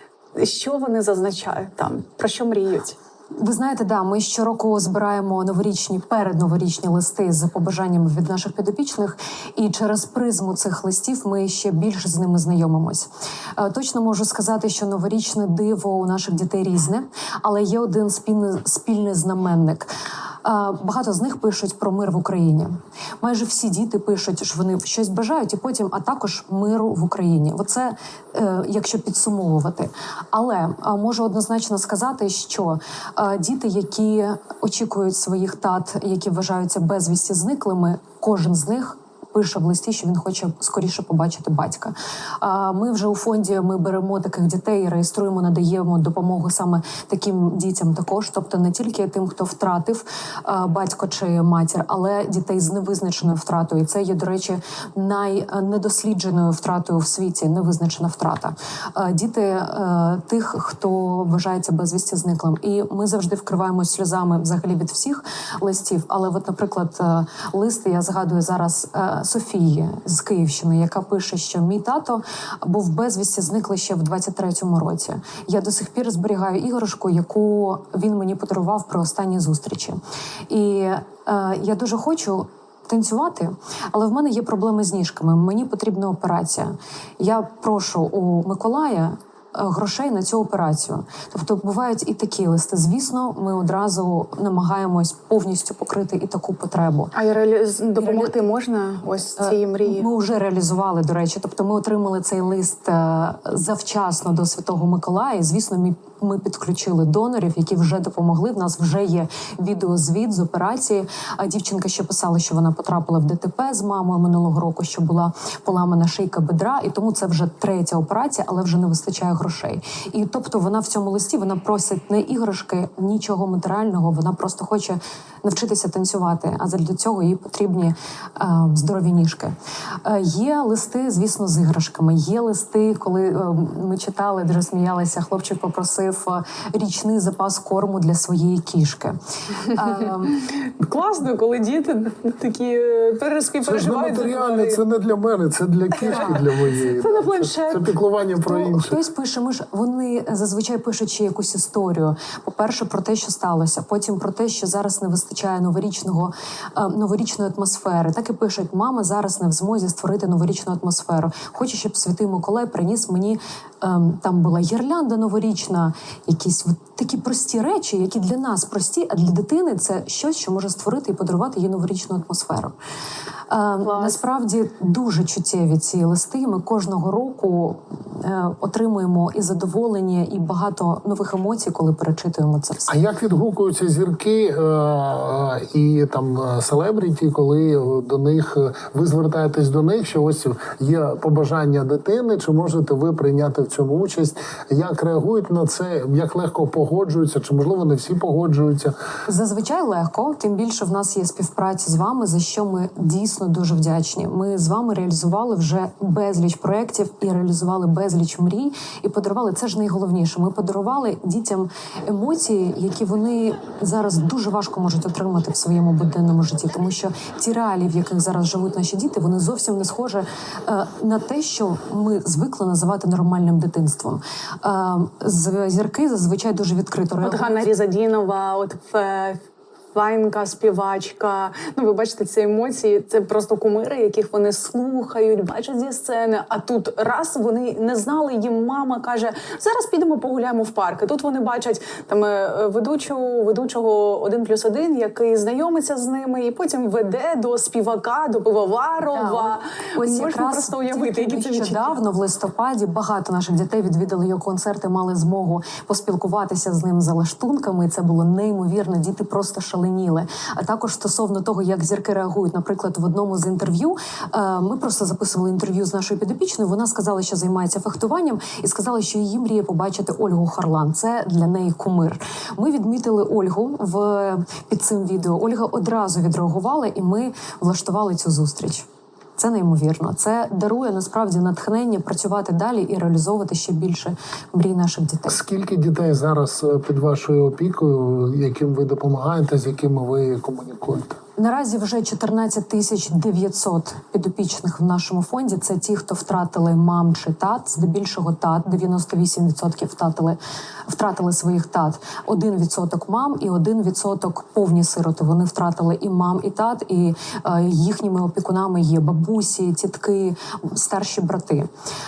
що вони зазначають там? Про що мріють? Ви знаєте, да, ми щороку збираємо новорічні передноворічні листи з побажаннями від наших підопічних, і через призму цих листів ми ще більше з ними знайомимось. Е, Точно можу сказати, що новорічне диво у наших дітей різне, але є один спільний спільний знаменник. Багато з них пишуть про мир в Україні. Майже всі діти пишуть, що вони щось бажають, і потім, а також миру в Україні. Оце е, якщо підсумовувати. Але можу однозначно сказати, що діти, які очікують своїх тат, які вважаються безвісті зниклими, кожен з них. Пише в листі, що він хоче скоріше побачити батька. А ми вже у фонді ми беремо таких дітей, реєструємо, надаємо допомогу саме таким дітям, також, тобто не тільки тим, хто втратив батько чи матір, але дітей з невизначеною втратою. І це є, до речі, найнедослідженою втратою в світі невизначена втрата. Діти е, тих, хто вважається безвісті зниклим, і ми завжди вкриваємось сльозами взагалі від всіх листів. Але, от, наприклад, е, лист я згадую зараз е, Софії з Київщини, яка пише, що мій тато був безвісті зниклий ще в 23-му році. Я до сих пір зберігаю іграшку, яку він мені подарував при останній зустрічі. І е, я дуже хочу. Танцювати, але в мене є проблеми з ніжками. Мені потрібна операція. Я прошу у Миколая грошей на цю операцію. Тобто бувають і такі листи. Звісно, ми одразу намагаємось повністю покрити і таку потребу. А реалі... допомогти можна ось цій мрії? Ми вже реалізували, до речі. Тобто, ми отримали цей лист е, завчасно до Святого Миколая. Звісно, ми, ми підключили донорів, які вже допомогли. В нас вже є відеозвіт з операції. А дівчинка ще писала, що вона потрапила в ДТП з мамою минулого року, що була поламана шийка бедра, і тому це вже третя операція, але вже не вистачає грошей. І тобто, вона в цьому листі вона просить не іграшки, нічого матеріального. Вона просто хоче навчитися танцювати. А для цього їй потрібні е, здорові ніжки. Е, є листи, звісно, з іграшками. Є листи, коли е, ми читали, дуже сміялися. Хлопчик попросив е, річний запас корму для своєї кішки. Е, Класно, коли діти такі е, Це ж не матеріальне, це не для мене, це для кішки, для моєї. Це на планшет. Це, це піклування про інших. Хтось пише, ми ж вони зазвичай пишуть ще якусь історію. По-перше, про те, що сталося, потім про те, що зараз не вистачає новорічного е, новорічної атмосфери. Так і пишуть: мама зараз не в змозі створити новорічну атмосферу. Хочу, щоб святий Миколай приніс мені там була гірлянда новорічна, якісь от такі прості речі, які для нас прості, а для дитини це щось, що може створити і подарувати їй новорічну атмосферу. Е, насправді дуже чуттєві ці листи. Ми кожного року е, отримуємо і задоволення, і багато нових емоцій, коли перечитуємо це все. А як відгукуються зірки е, е, і там селебріті, коли до них ви звертаєтесь до них, що ось є побажання дитини, чи можете ви прийняти в цьому участь? Як реагують на це? Як легко погоджуються? Чи можливо не всі погоджуються? Зазвичай легко, тим більше в нас є співпраця з вами, за що ми дійсно дуже вдячні. Ми з вами реалізували вже безліч проєктів і реалізували безліч мрій, і подарували це ж найголовніше. Ми подарували дітям емоції, які вони зараз дуже важко можуть отримати в своєму буденному житті, тому що ті реалії, в яких зараз живуть наші діти, вони зовсім не схожі е, на те, що ми звикли називати нормальним дитинством. Е, зірки зазвичай дуже відкрито От. Ганна Різадінова, от в, співачка. Ну, ви бачите ці емоції. Це просто кумири, яких вони слухають, бачать зі сцени. А тут раз вони не знали, їм мама каже: зараз підемо погуляємо в парк. І тут вони бачать там е, ведучу ведучого один плюс один, який знайомиться з ними, і потім веде до співака, до пивоварова. Ось Можна якраз просто уявити, які це нещодавно в листопаді багато наших дітей відвідали його концерти, мали змогу поспілкуватися з ним за лаштунками. Це було неймовірно. Діти просто шаленіли. А також стосовно того, як зірки реагують, наприклад, в одному з інтерв'ю е, ми просто записували інтерв'ю з нашою підопічною. Вона сказала, що займається фехтуванням, і сказала, що її мріє побачити Ольгу Харлан. Це для неї кумир. Ми відмітили Ольгу в під цим відео. Ольга одразу відреагувала, і ми влаштували цю зустріч. Це неймовірно. Це дарує насправді натхнення працювати далі і реалізовувати ще більше мрій наших дітей. Скільки дітей зараз е, під вашою опікою, яким ви допомагаєте, з якими ви комунікуєте? Наразі вже 14 тисяч 900 підопічних в нашому фонді. Це ті, хто втратили мам чи тат, здебільшого тат. 98% втратили, втратили своїх тат. 1% мам і 1% повні сироти. Вони втратили і мам, і тат, і е, їхніми опікунами є бабусі, тітки, старші брати.